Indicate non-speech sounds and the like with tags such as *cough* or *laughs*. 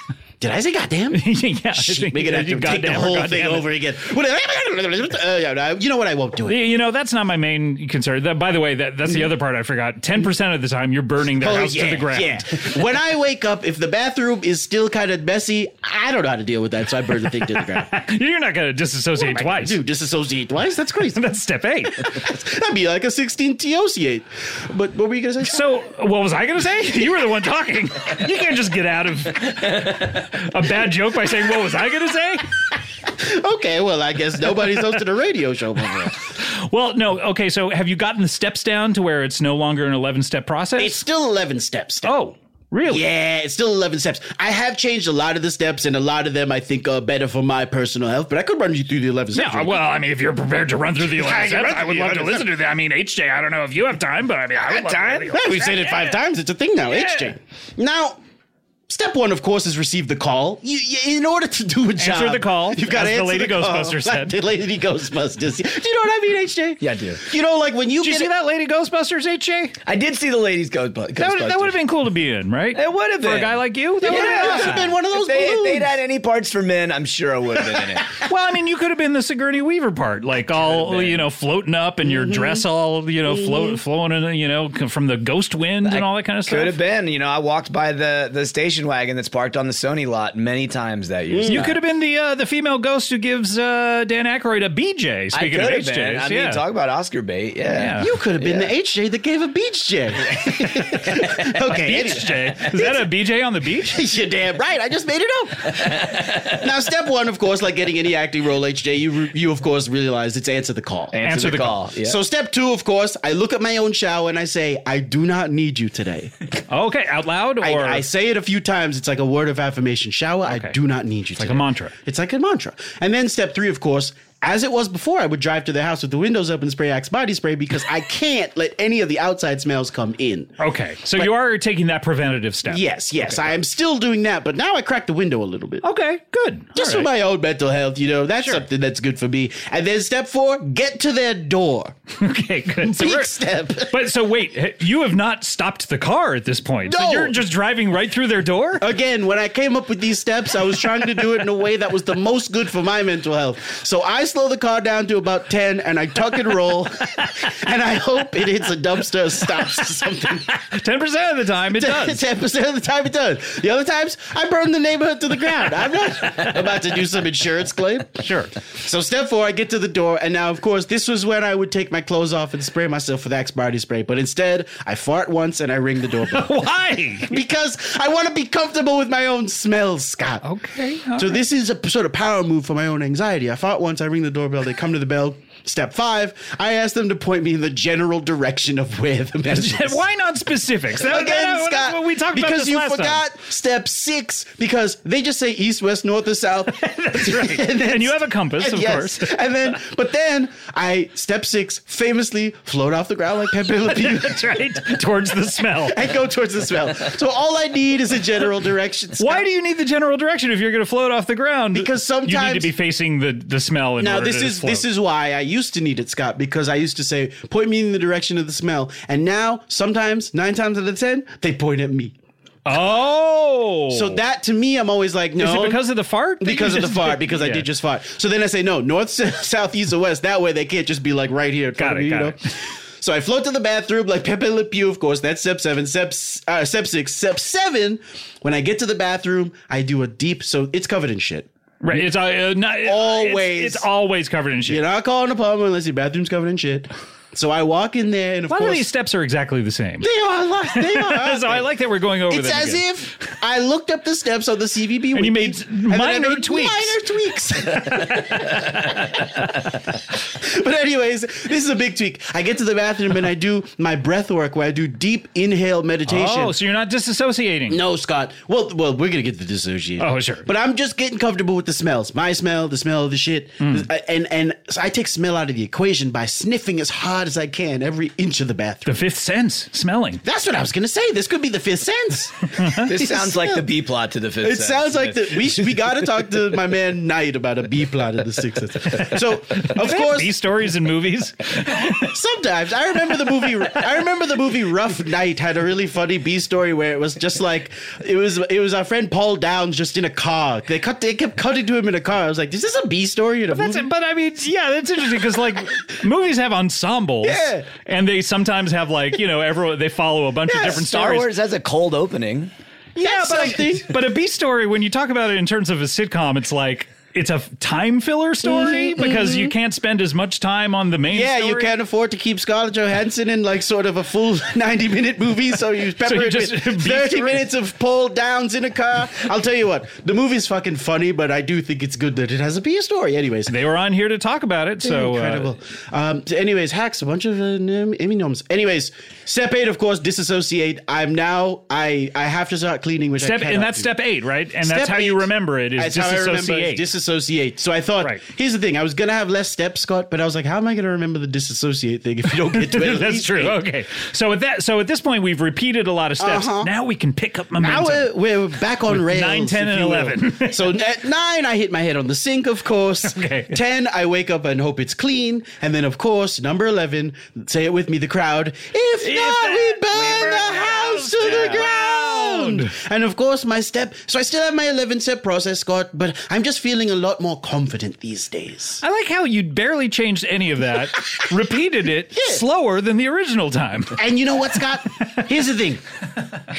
Did I say *laughs* goddamn? yeah, I Shit, think make it you have to goddamn take the or whole goddamn thing it. over again. Uh, yeah, no, you know what? I won't do it. Mm-hmm. You know that's not my main concern. That, by the way, that, that's the other part I forgot. Ten percent of the time, you're burning their Oh, house to the ground. yeah. when I wake up, if the bathroom is still kind of messy, I don't know how to deal with that, so I burn the thing to the ground. *laughs* You're not going to disassociate twice. Dude, disassociate twice? That's *laughs* crazy. That's step eight. That'd be like a 16 teosiate. But what were you going to say? So, what was I going to say? You were the one talking. You can't just get out of a bad joke by saying, What was I going to say? okay, well, I guess nobody's hosted a radio show before. Well, no. Okay. So, have you gotten the steps down to where it's no longer an 11 step process? It's still 11 steps. Steph. oh, really? Yeah, it's still 11 steps. I have changed a lot of the steps, and a lot of them I think are better for my personal health, but I could run you through the 11 steps. Yeah, well, I mean, if you're prepared to run through *laughs* the 11 can steps, run *laughs* I would through the love to 11 listen to that. I mean, HJ, I don't know if you have time, but I mean, I would love time. Yeah, we've said it five times. It's a thing now. HJ. Now, step one, of course, is receive the call. You, you, in order to do a job, the call, You've got as the to answer Lady the call, Ghostbusters like said. *laughs* The lady Ghostbusters. do you know what I mean, HJ? Yeah, I do. You know, like when you Did you get see a- that Lady Ghostbusters, HJ? I did see the ladies go. That would, that would have been cool to be in, right? It would have been For a guy like you? That would Yeah, it have would been have awesome. been one of those If, they, if balloons. they'd had any parts for men, I'm sure I would have been in it. *laughs* Well, I mean, you could have been the Sigourney Weaver part, like all you know, floating up and Mm-hmm. your dress all you know, float, flowing in, you know, c- from the ghost wind and all that kind of stuff. Could have been. You know, I walked by the the station wagon that's parked on the Sony lot many times that year. You could have been the uh, the female ghost who gives uh, Dan Aykroyd a BJ. I Speaking could of have HJs, been. I mean, yeah. talk about Oscar bait. Yeah. Yeah. You could have been the HJ that gave a beach J. *laughs* okay, anyway. BJ. Is that a BJ on the beach? *laughs* You're damn right. I just made it up. *laughs* now, step one, of course, like getting any acting role, HJ, you you of course realize it's answer the call. Answer the call. Yeah. So, step two, of course, I look at my own shower and I say, I do not need *laughs* you today. Okay, out loud or I, I say it a few times. It's like a word of affirmation. Shower, I do not need you. It's like a mantra. It's like a mantra. And then step three, of course, as it was before, I would drive to the house with the windows up and spray Axe body spray because I can't let any of the outside smells come in. okay. So you are taking that preventative step. Yes, yes, I am still doing that, but now I crack the window a little bit. Okay. Good. Just All for right. my own mental health, you know, that's something that's good for me. And then step four, get to their door. *laughs* okay. Good. So Big we're- step. But so wait, you have not stopped the car at this point. So No. you're just driving right through their door. Again, when I came up with these steps, I was trying to do it in a way that was the most good for my mental health. So I slow the car down to about 10 and I tuck and roll. *laughs* and I hope it hits a dumpster or stops or something. Ten percent of the *laughs* time, it does. 10% of the time it does. The other times, I burn the neighborhood to the ground. I'm not about to do some insurance claim. Sure. So step four, I get to the door, and now, of course, this was when I would take my clothes off and spray myself with Axe body spray. But instead, I fart once and I ring the *laughs* doorbell *laughs* Why? because I want to be comfortable with my own smells, Scott. Okay. So this is a p- sort of power move for my own anxiety. I fart once, I ring the doorbell, they come to the bell. Step five, I ask them to point me in the general direction of *laughs* where the message *laughs* is. Why not specifics? That, Again, that- that's Scott, what we talked because about this you last forgot step six because they just say east, west, north, *laughs* or south. That's *laughs* right. And you have a compass, of course. And then, but then I step six famously float off the ground like Pepe Le Pew. *laughs* time. That's right. Towards the smell. and go towards the smell. So all I need is a general direction. Scott. Why do you need the general direction if you're going to float off the ground? Because you need to sometimes- be facing the the smell. In Now order this to is float. this is why I used to need it, Scott, because I used to say, point me in the direction of the smell. And now sometimes, nine times out of ten, they point at me. oh. So that to me, I'm always like, no. is it because of the fart? that because you of the just fart, *laughs* did? because I Yeah. did just fart. So then I say no, north, *laughs* south, east, or west. That way they can't just be like right here. in front Got of it, me, you got know? it. So I float to the bathroom like Pepe Le Pew, of course. That's step seven, step, s- uh, step six, step seven. When I get to the bathroom, I do a deep, so it's covered in shit. Right. It's uh, uh, not, it's- Always. It's, always covered in shit. You're not calling a plumber unless your bathroom's covered in shit. So I walk in there, and of a lot course of these steps are exactly the same. they are. li- *laughs* They *laughs* are. so I like that we're going over It's them as again. if I looked up the steps on the CVB, And you wiki, made and then I minor made tweaks. Minor tweaks. *laughs* *laughs* but anyways, this is a big tweak. I get to the bathroom and I do my breath work where I do deep inhale meditation. Oh, so you're not disassociating. No, Scott. Well, well, we're gonna get to dissociation. Oh, sure. But I'm just getting comfortable with the smells. My smell, the smell of the shit, Hmm. I- and and so I take smell out of the equation by sniffing as hard as I can every inch of the bathroom. The fifth sense, smelling. That's what I was gonna say. This could be the fifth sense. *laughs* *laughs* This sounds like the B plot to the fifth. It Sense. sounds like the, we we gotta *laughs* talk to my man Knight about a B plot in the sixth sense. So of *laughs* course, B stories and movies. Sometimes I remember the movie. I remember the movie Rough Night had a really funny B story where it was just like it was. It was our friend Paul Downs just in a car. They cut. They kept cutting to him in a car. I was like, is this a B story in a That's movie? it. But I mean, yeah, that's interesting because *laughs* like movies have ensembles, Yeah. and they sometimes have like you know everyone they follow a bunch of Yeah, different Star stories. Wars has a cold opening. yeah, but, something. I, but a B story when you talk about it in terms of a sitcom, it's like. It's a time filler story because you can't spend as much time on the main Mm-hmm, yeah, story. you can't afford to keep Scarlett Johansson in like sort of a full *laughs* ninety-minute movie, *laughs* so you pepper you it just with B thirty story. minutes of Paul Downs in a car. I'll tell you what, the movie's fucking funny, but I do think it's good that it has a B story. Anyways, They were on here to talk about it, so uh, incredible. um, so anyways, hacks a bunch of uh, nom- Emmy noms. Anyways, step eight, of course, disassociate. I'm now I I have to start cleaning, which step and I cannot that's do. step eight, right? And that's Step how you eight, remember it is that's how I remember it, disassociate. disassociate. So I thought, *laughs* Right. here's the thing: I was gonna have less steps, Scott, but I was like, how am I gonna remember the disassociate thing if you don't *laughs* get to it? *laughs* at That's least true. eight? Okay. So at that, so at this point, we've repeated a lot of steps. Now we can pick up Uh-huh. Now Uh-huh. momentum. we're, we're back on rails. nine, 10, if and you will. 11. *laughs* so at nine, I hit my head on the sink, of course. *laughs* Okay. Ten, I wake up and hope it's clean. And then, of course, number 11, say it with me, the crowd. If, not, that- we we burn, burn the the house house to the down." ground. And of course, my step. So I still have my 11 step process, Scott, but I'm just feeling a lot more confident these days. I like how you barely changed any of *laughs* that, repeated it slower than the original time. And you know what, Scott? Here's the thing.